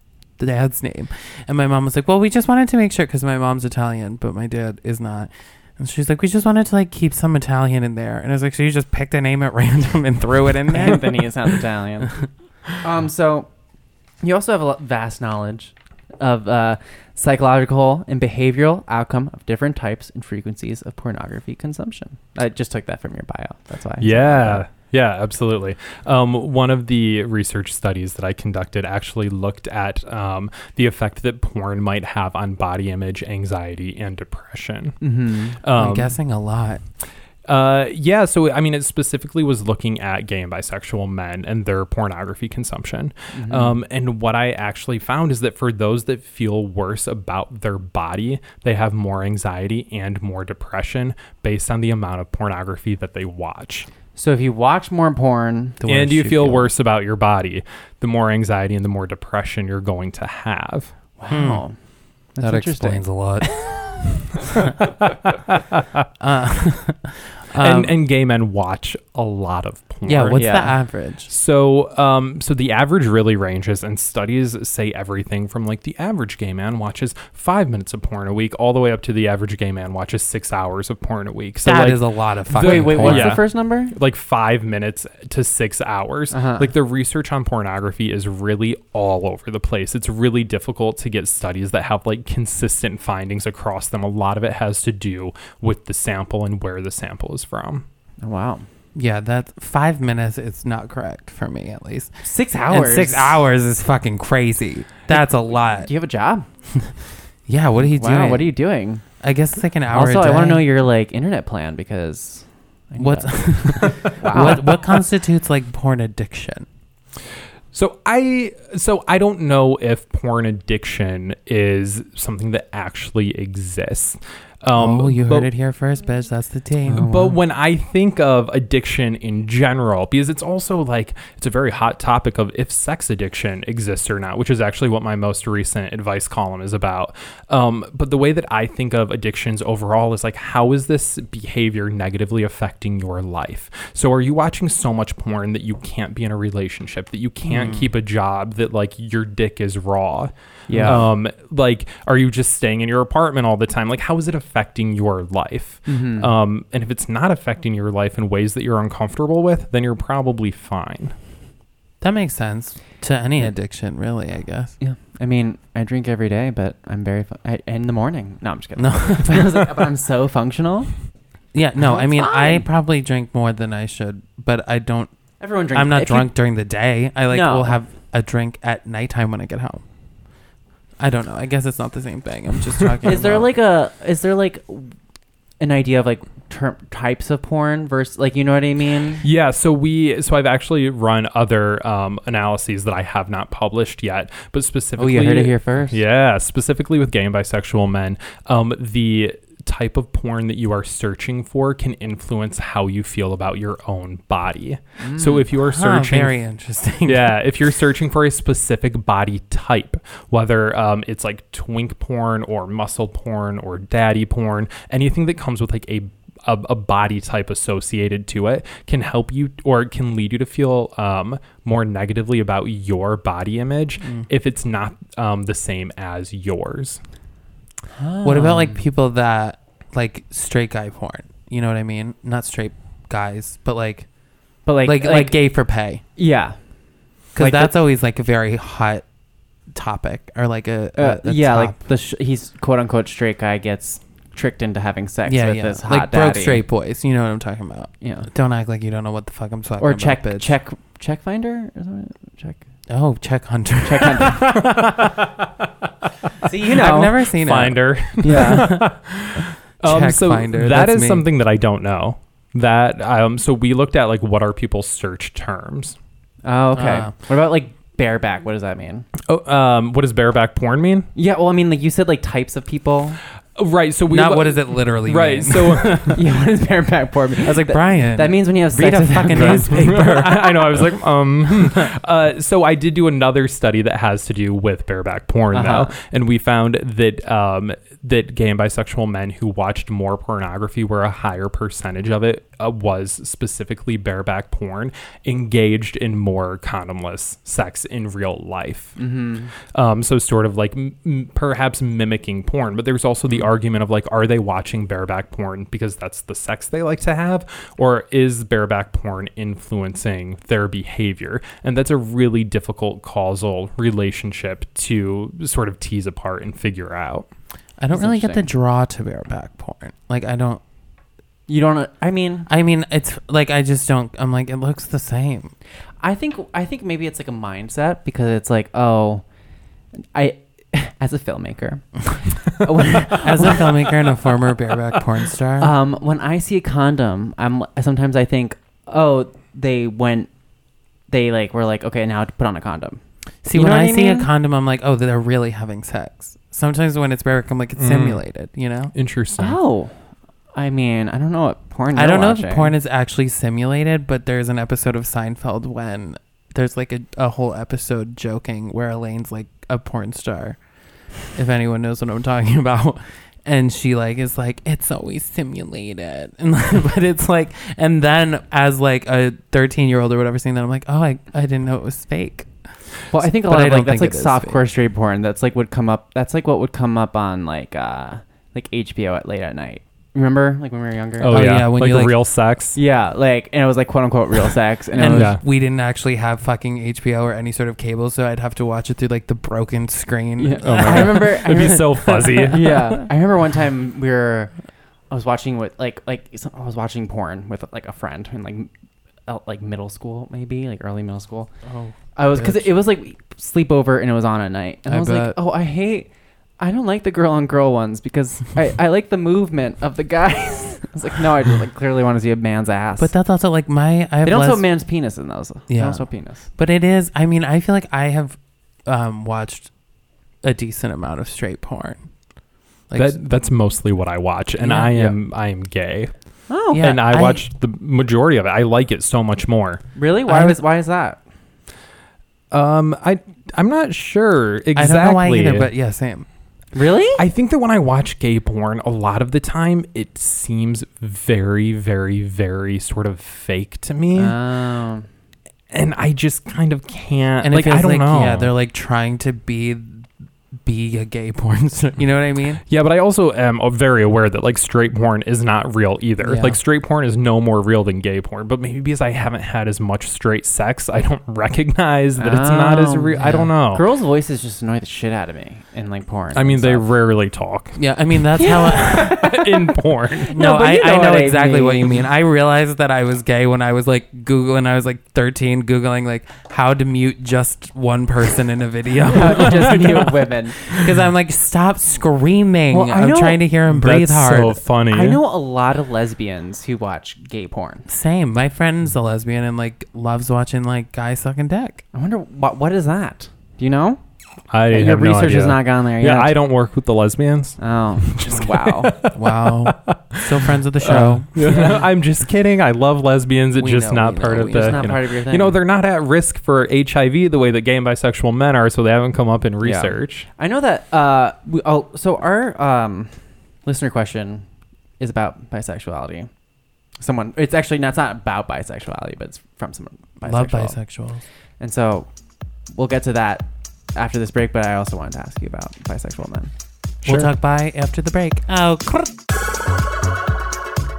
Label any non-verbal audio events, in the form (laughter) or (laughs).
the dad's name? And my mom was like, well, we just wanted to make sure because my mom's Italian, but my dad is not. And she's like, we just wanted to like keep some Italian in there. And I was like, so you just picked a name at (laughs) random and threw it in there. Anthony sounds Italian. um. So you also have a lo- vast knowledge of uh, psychological and behavioral outcome of different types and frequencies of pornography consumption. I just took that from your bio. That's why. I said Yeah. Yeah, absolutely. Um, one of the research studies that I conducted actually looked at um, the effect that porn might have on body image, anxiety, and depression. that. Mhm. (laughs) I'm Um, guessing a lot. uh, yeah, so I mean, it specifically was looking at gay and bisexual men and their pornography consumption. Mm-hmm. Mm-hmm. Um, and what I actually found is that for those that feel worse about their body, they have more anxiety and more depression based on the amount of pornography that they watch. So if you watch more porn, the and worse you you feel feel. worse about your body, the more anxiety and the more depression you're going to have. wow, that's that interesting. explains a (laughs) lot. Uh, (laughs) and, and gay men watch a lot of porn. Um, Yeah, what's Yeah. the average? So, um, so the average really ranges, and studies say everything from like the average gay man watches five minutes of porn a week, all the way up to the average gay man watches six hours of porn a week. So That is like, a lot of fucking. Wait, wait, what's porn. Yeah. the first number? like five minutes to six hours. Uh-huh. Like the research on pornography is really all over the place. It's really difficult to get studies that have like consistent findings across them. A lot of it has to do with the sample and where the sample is from. Oh, wow, Yeah, that's five minutes. It's not correct for me, at least. six And hours. six hours is fucking crazy. That's a lot. Do you have a job? Yeah, what are you Wow, doing? what are you doing? I guess it's like an hour. Also, a I want to day. know your like internet plan because I need What's- that. (laughs) wow. (laughs) what what constitutes like porn addiction. So I so I don't know if porn addiction is something that actually exists. Um, oh, you but- heard it here first, bitch. That's the team. but when I think of addiction in general, because it's also like it's a very hot topic of if sex addiction exists or not, which is actually what my most recent advice column is about. Um, but the way that I think of addictions overall is like, how is this behavior negatively affecting your life? So are you watching so much porn that you can't be in a relationship, that you can't keep a job, that like your dick is raw? Yeah. Um, like, are you just staying in your apartment all the time? Like, how is it affecting your life? Mm-hmm. Um, and if it's not affecting your life in ways that you're uncomfortable with, then you're probably fine. that makes sense to any addiction, really. I (laughs) guess. Yeah. I mean, I drink every day, but I'm very fu- I, in the morning. No, I'm just kidding. No. (laughs) (laughs) but, I was like, but I'm so functional. Yeah. No. I That's mean, I fine. probably drink more than I should, but I don't. Everyone drinks. I'm not if you- drunk during the day. I like No. will have a drink at nighttime when I get home. I don't know. I guess it's not the same thing. (laughs) I'm just (laughs) talking. is there about- like a is there like an idea of like term, types of porn versus like you know what I mean? Yeah, so we so I've actually run other um, analyses that I have not published yet, but Oh, specifically you heard it here first. Yeah, specifically with gay and bisexual men, um, the type of porn that you are searching for can influence how you feel about your own body. Hmm. Mm. So if you Ah, are Huh, searching very interesting. (laughs) (laughs) yeah, if you're searching for a specific body type, whether um, it's like twink porn or muscle porn or daddy porn, anything that comes with like a a, a body type associated to it can help you or it can lead you to feel um, more negatively about your body image Mm. if it's not um, the same as yours. What about Hmm. like people that like straight guy porn? You know what I mean? Not straight guys, but like But like like like, gay for pay. yeah. Because Like the- that's always like a very hot topic or like a, a- Uh, a yeah, top. like the sh- he's quote unquote straight guy gets tricked into having sex yeah, with yeah. this hot like daddy. broke straight boys. You know what I'm talking about? Yeah. Don't act like you don't know what the fuck I'm talking Or about. check bitch. check check finder or something. Check. Oh, check hunter. Check hunter. (laughs) See, you know, I've never seen it. Finder. (laughs) (laughs) Um, yeah. Check Finder, That that's is me. something that I don't know. That um, so we looked at like what are people's search terms. Oh, okay. Ah. what about like bareback? What does that mean? Oh, um, what does bareback porn mean? Yeah, well, I mean, like you said, like types of (laughs) people. Right. So we Not lo- what does it literally right. mean? So yeah, what is bareback porn? mean? (laughs) I was like, That- Brian, That means when you have read sex a (laughs) with fucking everyone. newspaper. I, I know. I was like, um. (laughs) hmm. Uh, so I did do another study that has to do with bareback porn, Uh-huh. though, and we found that um, that gay and bisexual men who watched more pornography were a higher percentage of it uh, was specifically bareback porn engaged in more condomless sex in real life. Um, so sort of like m- m- perhaps mimicking porn, but there's also the argument of like, are they watching bareback porn because that's the sex they like to have, or is bareback porn influencing their behavior? And that's a really difficult causal relationship to sort of tease apart and figure out. I don't That's really get the interesting. draw to bareback porn. Like, I don't. (laughs) You don't. I mean, I mean, it's like I just don't. I'm like, it looks the same. (laughs) I think I think maybe it's like a mindset because it's like, oh, I, (laughs) as a (laughs) filmmaker, As a filmmaker and a former bareback porn star, um, when I see a condom, I'm sometimes I think, oh, they went, they like were like, okay, now to put on a condom. see you when know I, what I see a mean? condom, I'm like, oh, they're really having sex. Sometimes when it's bareback, I'm like, Mm. it's simulated. You know, Interesting. Oh, I mean, I don't know what porn. Uh-huh. I you're don't know if watching. porn is actually simulated, but there's an episode of Seinfeld when there's like a, a whole episode joking where Elaine's like a porn star, if anyone knows what I'm talking (laughs) about. And she like is like it's always simulated, (laughs) and like, but it's like, and then as like a thirteen year old or whatever, seeing that I'm like, oh, I, I didn't know it was fake. Well, I think a But lot I of like don't that's like think it is softcore straight porn. That's like would come up. That's like what would come up on like uh like HBO at late at night. Remember, like when we were younger. Oh, Oh, yeah. yeah, when like, you, like- real sex. yeah, like and it was like quote unquote real sex, and, it and was, (laughs) Yeah. we didn't actually have fucking HBO or any sort of cable, so I'd have to watch it through like the broken screen. (laughs) Yeah. Oh my I God. remember. I It'd be remember- so fuzzy. (laughs) yeah, I remember one time we were. I was watching with like like some- I was watching porn with like a friend in like m- el- like middle school maybe like early middle school. Oh, I was because bitch. it was like sleepover and it was on at night, and I, I was bet. like, oh, I hate. I don't like the girl on girl ones because (laughs) I, I like the movement of the guys. (laughs) I was like, no, I just like clearly want to see a man's ass. But that's also like my. I have they don't show less- man's penis in those. They Yeah. don't show penis. But it is. I mean, I feel like I have um, watched a decent amount of straight porn. Like, that that's mostly what I watch, and Yeah. I Yeah. am I am gay, Oh, Yeah, and I I- watch the majority of it. I like it so much more. really? Why I- was why is that? Um, I I'm not sure I exactly. don't know why either, but yeah, same. Really? I think that when I watch gay porn, a lot of the time it seems very, very, very sort of fake to me, Uh. Um, and I just kind of can't. And like it feels I don't like know. yeah, they're like trying to be be a gay porn star. You know what I mean? Yeah, but I also am uh, very aware that like straight porn is not real either. Yeah. Like straight porn is no more real than gay porn, but maybe because I haven't had as much straight sex, I don't (laughs) recognize that it's not as Oh, real. I don't know. girls' voices just annoy the shit out of me in like porn. I mean, and they stuff. rarely talk (laughs) Yeah, I mean that's how I, in porn. No, (laughs) No, but I, you know I know what I exactly what you mean. mean. I realized that I was gay when I was like Googling, I was like 13, Googling like how to mute just one person in a video. (laughs) How to (laughs) (laughs) just mute women. Because I'm like, stop screaming. Well, I I'm know- trying to hear him (laughs) breathe That's so hard. funny. I know a lot of lesbians who watch gay porn. Same. My friend's a lesbian and like loves watching like guys sucking dick. I wonder what what is that? Do you know? I Your have no research has idea. not gone there Yeah, yet. I don't work with the lesbians. (laughs) Oh, wow. Wow. Still friends with the Oh. show. Uh, (laughs) (laughs) I'm just kidding. I love lesbians. It's We just know, not we part know, of we the. know. It's not you know, part of your You know, thing. they're not at risk for HIV the way that gay and bisexual men are, so they haven't come up in research. I know that. Uh, we, oh, so our um, listener question is about bisexuality. Someone, it's actually not, it's not about bisexuality, but it's from someone. Uh, Bisexual. Love bisexuals. And so, we'll get to that after this break. But I also wanted to ask you about bisexual men. We'll talk bye after the break. Oh, crrr.